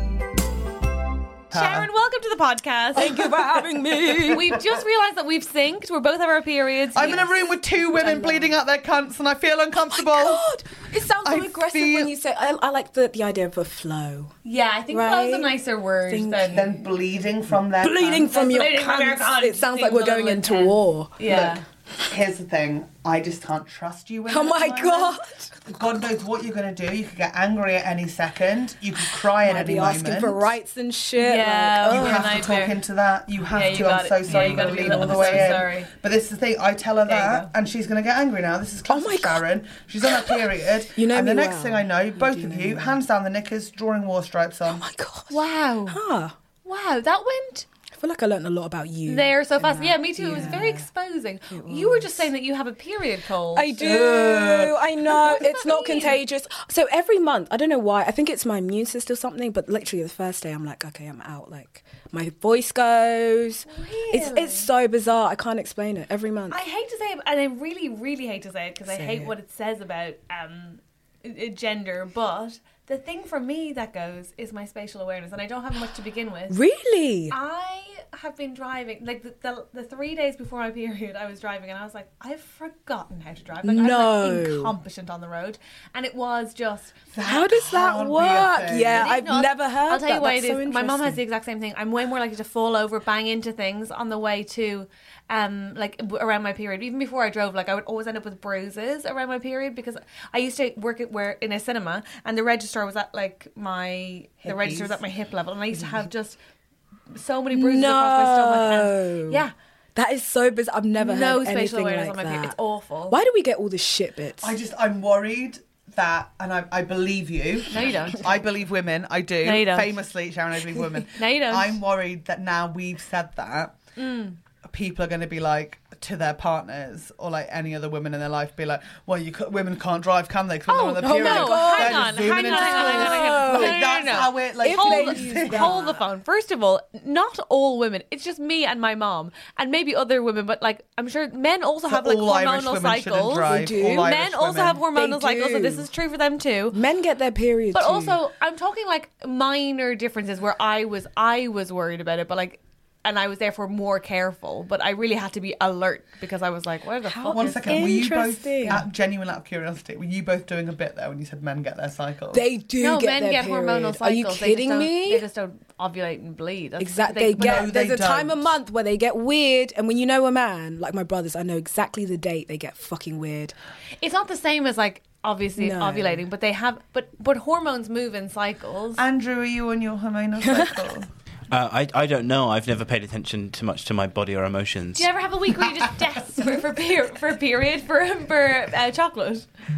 Sharon, welcome to the podcast. Thank you for having me. We've just realised that we've synced. We're both have our periods. I'm You- in a room with two women bleeding out their cunts and I feel uncomfortable. Oh God, it sounds so I aggressive feel- when you say. I, I like the, the idea of a flow. Yeah, I think that was a Right. nicer word Think- than. Then bleeding from their Bleeding cunts. from your bleeding from your cunts. cunts. It sounds like Seems we're a going little into intense. war. yeah. Here's the thing, I just can't trust you. with Oh it my at the God. moment. God knows what you're going to do. You could get angry at any second. You could cry at I'd any be moment. asking for rights and shit. Yeah. like, You Oh, have to nightmare. talk into that. You have Yeah, you to. I'm gotta- so sorry. yeah, you you gotta got to be lean all like, the "I'm way so in. sorry. But this is the thing. I tell her There you that, go. and she's going to get angry now. This is classic Oh my God. Sharon. She's on her period. You know And the me next well. thing I know, both of you, hands down the knickers, drawing war stripes on. oh my god. Wow. Ah, Wow, that went I feel like I learned a lot about you. there so fast. Yeah, me too. It was very exposing. You were just saying that you have a period cold. I do. I know. does It's that not mean? contagious. So every month, I don't know why. I think it's my immune system or something. But literally the first day, I'm like, okay, I'm out. Like my voice goes. It's it's so bizarre. I can't explain it. Every month. I hate to say it, and I really, really hate to say it because I hate what it says about um, i- i- gender. But the thing for me that goes is my spatial awareness, and I don't have much to begin with. really? I have been driving like the, the the three days before my period. I was driving and I was like, I've forgotten how to drive. Like I'm like, No. incompetent on the road, and it was just How does that can't be a work? thing. Yeah, It is I've not- never heard. I'll tell you that. why That's it is. so My mom has the interesting. exact same thing. I'm way more likely to fall over, bang into things on the way to, um, like w- around my period. Even before I drove, like I would always end up with bruises around my period because I used to work at where in a cinema, and the register was at like my the register was at my hip level, and I used to Mm-hmm. have just so many bruises across my stomach. And, No. yeah. That is so bizarre. I've never No heard spatial anything awareness on like my period. that. It's awful. Why do we get all the shit bits? I just, I'm worried that, and I, I believe you. No, you don't. I believe women. I do. No, you don't. Famously, Sharon, I believe women. No, you don't. Mm. I'm worried that now we've said that, people are going to be like to their partners or like any other women in their life, be like, "Well, you c- women can't drive, can they? 'Cause Oh, when no, they're hang on on, the period, they're hang just on, hang on, zooming hang into on, hang schools." on. Like, No, no, that's no, no. how it. Like, If hold, they use that- hold the phone. First of all, not all women. It's just me and my mom, and maybe other women. But like, I'm sure men also So have like all Irish hormonal women shouldn't cycles. drive. They do. All Irish Men also women. have hormonal They cycles, so do. this is true for them too. Men get their periods. But too. also, I'm talking like minor differences where I was I was worried about it, but like and I was therefore more careful. But I really had to be alert because I was like, "Where the fuck?" One is second, were you both Interesting. out, genuine out of curiosity? Were you both doing a bit there when you said men get their cycles? They do no, get men their get period. hormonal cycles. Are you They just kidding don't- me? They just don't ovulate and bleed. That's- Exactly. They get, No, they there's a time a don't. month where they get weird, and when you know a man, like my brothers, I know exactly the date they get fucking weird. It's not the same as like obviously No. ovulating, but they have. But but hormones move in cycles. Andrew, are you on your hormonal cycle? Uh, I, I don't know. I've never paid attention too much to my body or emotions. Do you ever have a week where you're just desperate for per- for a period for for uh, chocolate?